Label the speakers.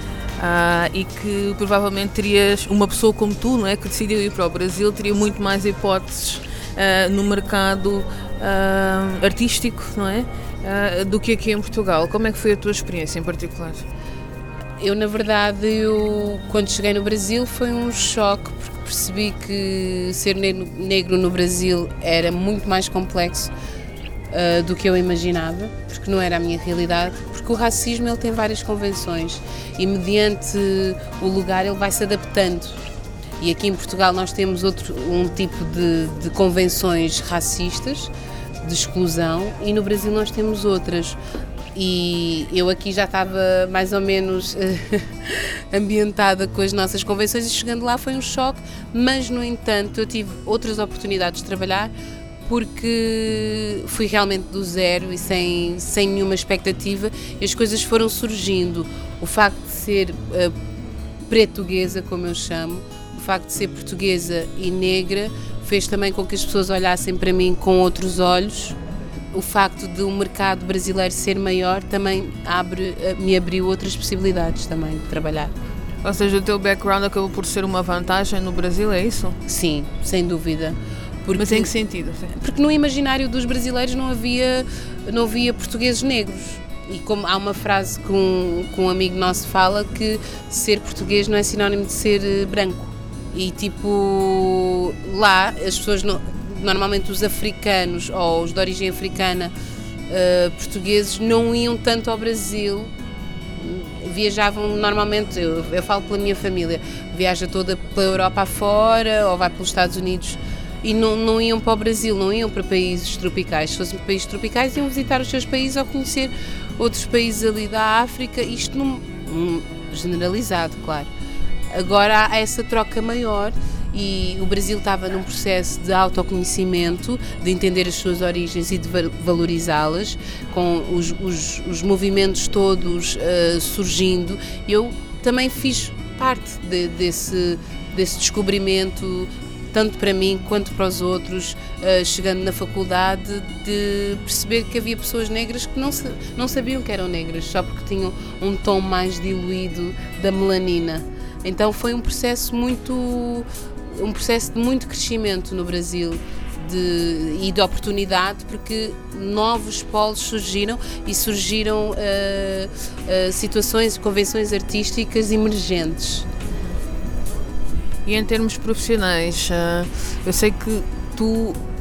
Speaker 1: Uh, e que provavelmente terias uma pessoa como tu, não é, que decidiu ir para o Brasil, teria muito mais hipóteses uh, no mercado uh, artístico, não é? uh, do que aqui em Portugal. Como é que foi a tua experiência em particular?
Speaker 2: Eu, na verdade, eu, quando cheguei no Brasil foi um choque, porque percebi que ser negro no Brasil era muito mais complexo uh, do que eu imaginava, porque não era a minha realidade, porque o racismo ele tem várias convenções e mediante o lugar ele vai se adaptando. E aqui em Portugal nós temos outro um tipo de, de convenções racistas de exclusão e no Brasil nós temos outras. E eu aqui já estava mais ou menos ambientada com as nossas convenções e chegando lá foi um choque, mas no entanto eu tive outras oportunidades de trabalhar porque fui realmente do zero e sem, sem nenhuma expectativa e as coisas foram surgindo. O facto de ser uh, portuguesa, como eu chamo, o facto de ser portuguesa e negra fez também com que as pessoas olhassem para mim com outros olhos. O facto de o mercado brasileiro ser maior também abre, eh, me abriu outras possibilidades também de trabalhar.
Speaker 1: Ou seja, o teu background acabou por ser uma vantagem no Brasil, é isso?
Speaker 2: Sim, sem dúvida.
Speaker 1: Porque, Mas em que sentido?
Speaker 2: Porque no imaginário dos brasileiros não havia, não havia portugueses negros. E como há uma frase que um, que um amigo nosso fala que ser português não é sinónimo de ser eh, branco. E tipo, lá as pessoas, não, normalmente os africanos ou os de origem africana uh, portugueses não iam tanto ao Brasil viajavam normalmente, eu, eu, falo pela minha família, viaja toda pela Europa afora ou vai pelos Estados Unidos e não, não iam para o Brasil, não iam para países tropicais. Se fossem países tropicais, iam visitar os seus países ou conhecer outros países ali da África, isto num, num generalizado, claro. Agora há essa troca maior e o Brasil estava num processo de autoconhecimento, de entender as suas origens e de valorizá-las, com os, os, os, movimentos todos uh, surgindo. Eu também fiz parte de, desse, desse descobrimento tanto para mim quanto para os outros, uh, chegando na faculdade, de perceber que havia pessoas negras que não, não sabiam que eram negras, só porque tinham um tom mais diluído da melanina. Então foi um processo muito um processo de muito crescimento no Brasil de, e de oportunidade, porque novos polos surgiram e surgiram uh, uh, situações, convenções artísticas emergentes.
Speaker 1: E em termos profissionais, uh, eu sei que tu